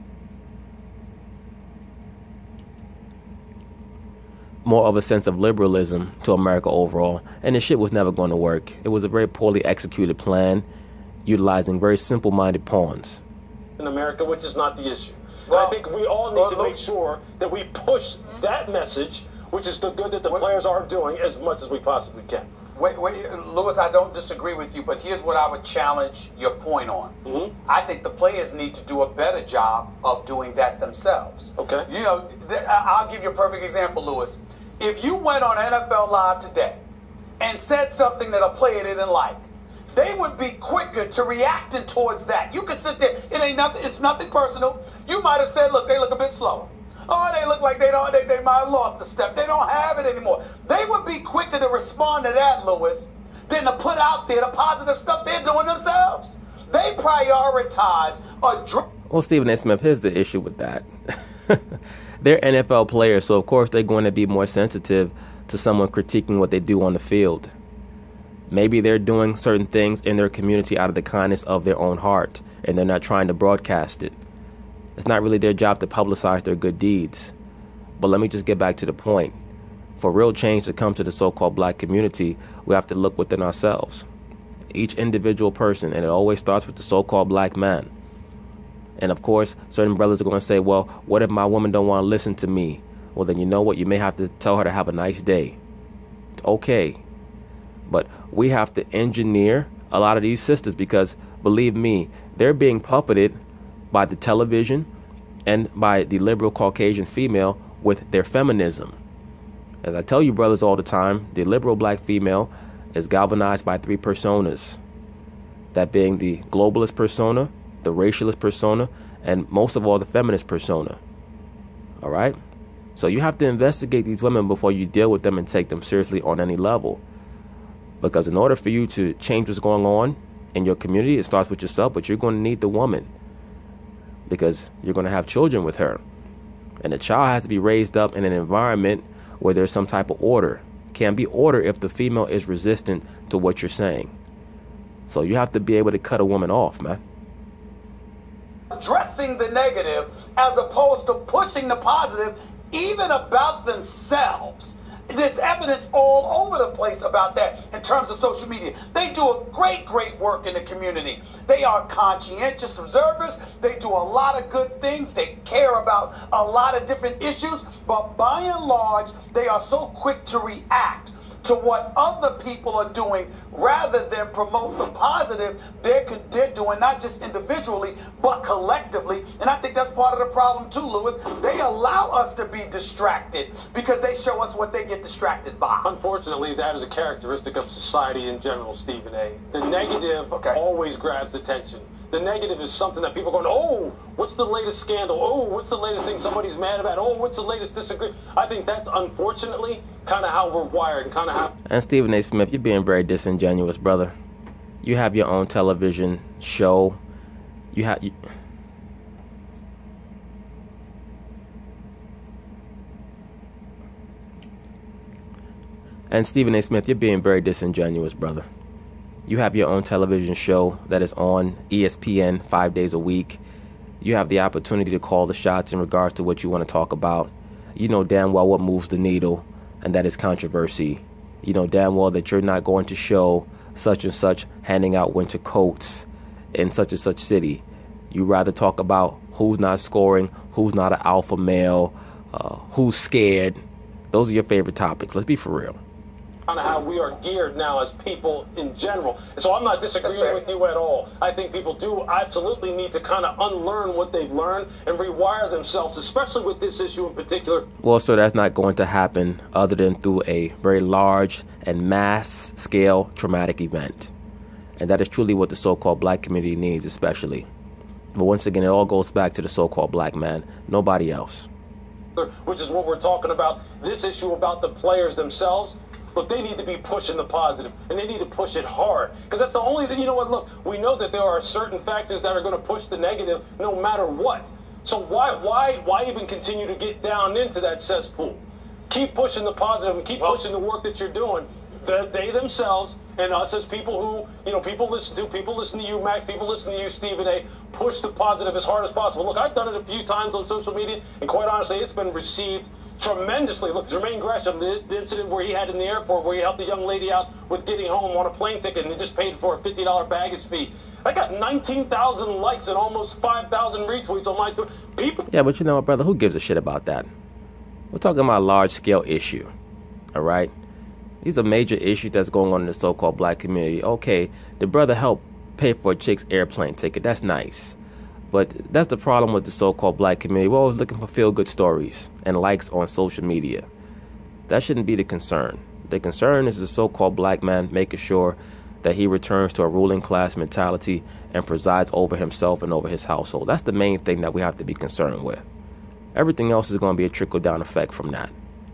more of a sense of liberalism to America overall, and the shit was never going to work. It was a very poorly executed plan, utilizing very simple minded pawns. In America, which is not the issue. Well, I think we all need well, to make sure that we push that message, which is the good that the players are doing, as much as we possibly can. Wait, wait, Louis, I don't disagree with you, but here's what I would challenge your point on. Mm-hmm. I think the players need to do a better job of doing that themselves. Okay. You know, th- I'll give you a perfect example, Louis. If you went on NFL Live today and said something that a player didn't like, they would be quicker to reacting towards that. You could sit there, it ain't nothing, it's nothing personal. You might have said, look, they look a bit slower. Oh, they look like they don't. They, they might have lost a step. They don't have it anymore. They would be quicker to respond to that, Louis, than to put out there the positive stuff they're doing themselves. They prioritize a. Dr- well, Stephen A. Smith, here's the issue with that. they're NFL players, so of course they're going to be more sensitive to someone critiquing what they do on the field. Maybe they're doing certain things in their community out of the kindness of their own heart, and they're not trying to broadcast it. It's not really their job to publicize their good deeds. But let me just get back to the point. For real change to come to the so called black community, we have to look within ourselves. Each individual person, and it always starts with the so called black man. And of course, certain brothers are going to say, well, what if my woman don't want to listen to me? Well, then you know what? You may have to tell her to have a nice day. It's okay. But we have to engineer a lot of these sisters because, believe me, they're being puppeted by the television and by the liberal Caucasian female with their feminism. As I tell you, brothers, all the time, the liberal black female is galvanized by three personas that being the globalist persona, the racialist persona, and most of all, the feminist persona. All right? So you have to investigate these women before you deal with them and take them seriously on any level. Because in order for you to change what's going on in your community, it starts with yourself, but you're going to need the woman because you're going to have children with her. And the child has to be raised up in an environment where there's some type of order. Can't be order if the female is resistant to what you're saying. So you have to be able to cut a woman off, man. Addressing the negative as opposed to pushing the positive, even about themselves. There's evidence all over the place about that in terms of social media. They do a great, great work in the community. They are conscientious observers. They do a lot of good things. They care about a lot of different issues. But by and large, they are so quick to react to what other people are doing rather than promote the positive they're, they're doing, not just individually, but collectively. And I think that's part of the problem too, Louis. They allow us to be distracted because they show us what they get distracted by. Unfortunately, that is a characteristic of society in general, Stephen A. The negative Okay. always grabs attention. The negative is something that people are going, oh, what's the latest scandal? Oh, what's the latest thing somebody's mad about? Oh, what's the latest disagreement? I think that's unfortunately kind of how we're wired and kind of how And Stephen A. Smith, you're being very disingenuous, brother. You have your own television show. You have. You... And Stephen A. Smith, you're being very disingenuous, brother. You have your own television show that is on ESPN five days a week. You have the opportunity to call the shots in regards to what you want to talk about. You know damn well what moves the needle, and that is controversy. You know damn well that you're not going to show such and such handing out winter coats in such and such city. You rather talk about who's not scoring, who's not an alpha male, uh, who's scared. Those are your favorite topics. Let's be for real. Kind of how we are geared now as people in general. So I'm not disagreeing with you at all. I think people do absolutely need to kind of unlearn what they've learned and rewire themselves, especially with this issue in particular. Well, sir, that's not going to happen other than through a very large and mass scale traumatic event. And that is truly what the so called black community needs, especially. But once again, it all goes back to the so called black man, nobody else. which is what we're talking about. This issue about the players themselves. Look, they need to be pushing the positive, and they need to push it hard. Because that's the only thing, you know what, look, we know that there are certain factors that are going to push the negative no matter what. So why, why, why even continue to get down into that cesspool? Keep pushing the positive and keep Well- pushing the work that you're doing. The, they themselves and us as people who, you know, people listen to, people listen to you, Max, people listen to you, Stephen A. Push the positive as hard as possible. Look, I've done it a few times on social media, and quite honestly, it's been received tremendously. Look, Jermaine Gresham, the, the incident where he had in the airport, where he helped a young lady out with getting home on a plane ticket, and he just paid for a fifty dollar baggage fee. I got nineteen thousand likes and almost five thousand retweets on my Twitter. People Yeah, but you know what, brother? Who gives a shit about that? We're talking about a large scale issue. All right? These are major issues that's going on in the so called black community. Okay, the brother helped pay for a chick's airplane ticket. That's nice. But that's the problem with the so called black community. We're always looking for feel good stories and likes on social media. That shouldn't be the concern. The concern is the so called black man making sure that he returns to a ruling class mentality and presides over himself and over his household. That's the main thing that we have to be concerned with. Everything else is going to be a trickle down effect from that.